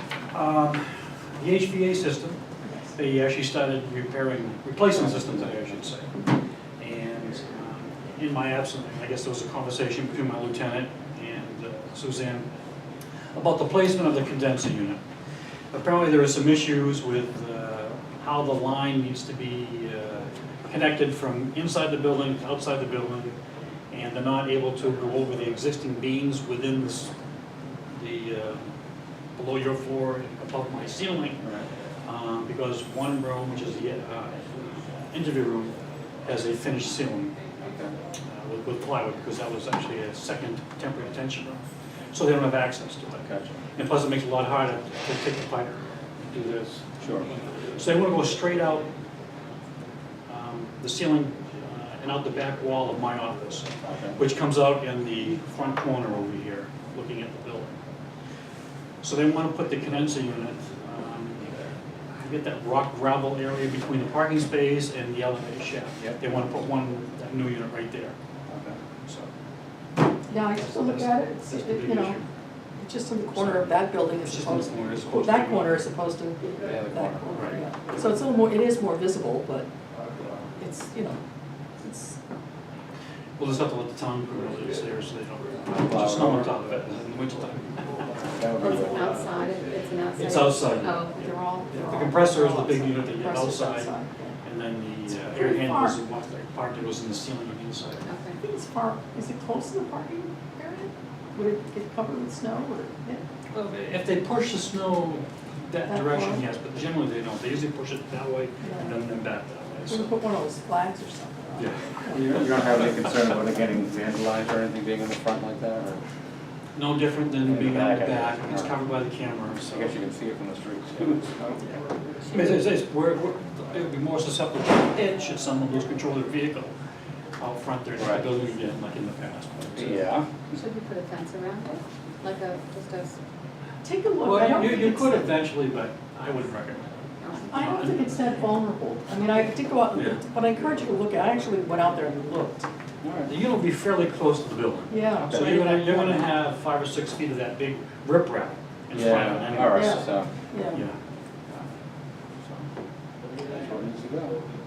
Um, The HVA system, they actually started repairing, replacing the system today, I should say. And um, in my absence, I guess there was a conversation between my lieutenant and uh, Suzanne about the placement of the condenser unit. Apparently, there are some issues with uh, how the line needs to be uh, connected from inside the building to outside the building, and they're not able to go over the existing beams within this- the, uh, below your floor and above my ceiling, um, because one room, which is the uh, interview room, has a finished ceiling uh, with- with plywood, because that was actually a second temporary detention room. So they don't have access to it. Gotcha, And plus, it makes it a lot harder to take the pipe and do this. sure. So they want to go straight out um, the ceiling uh, and out the back wall of my office, Okay. which comes out in the front corner over here, looking at the building. So they want to put the condenser unit, um, you get that rock gravel area between the parking space and the elevator shaft. Yep. They want to put one, that new unit right there, Okay. so. Now, I just look at it, it's, That's the big you know, issue. it's just in the corner of that building It's as just in the opposed, corner, it's supposed to that be- corner is opposed to Yeah, the that corner. corner, Right. yeah. So it's a little more, it is more visible, but it's, you know, it's, We'll just have to let the town crew know it's there, so they don't, Plow it just snow on over. top of it in the wintertime. That would Oh, be it's an good. outside, it's an outside. It's outside. Oh, they're all, they're The all. compressor is the big unit that you have Compressor's outside, outside, and then the uh, It's air pretty handlers far. and what they parked, it was in the ceiling and inside. Okay, I think it's far, is it close to the parking area? Would it get covered with snow or, yeah? Well, If they push the snow that That direction, far? yes, but generally they don't, they usually push it that way and then then back that way, Should we so. put one of those flags or something? on it? You you don't have any concern about it getting vandalized or anything being in the front like that, or? No different In than the being on the back, I back, guess. and it's covered by the camera, I so. guess you can see it from the street too. so. I mean, it's, it's, we're, we're- it would be more susceptible to hit should someone lose control of their vehicle out front there in the Right. building again, like in the past. Yeah. should we put a fence around it, like a, just a, s- Take a look, I Well, don't you, think you it's could that- eventually, but I wouldn't recommend it. um, I don't think it's that vulnerable. I mean, I did go out, and Yeah. looked, but I encourage you to look at, it. I actually went out there and looked. All right. The unit will be fairly close to the building. Yeah. So you're gonna, you're gonna have five or six feet of that big riprap in front of it Yeah, all anyway. right, Yeah. so. Yeah. Yeah. that's where it needs to go.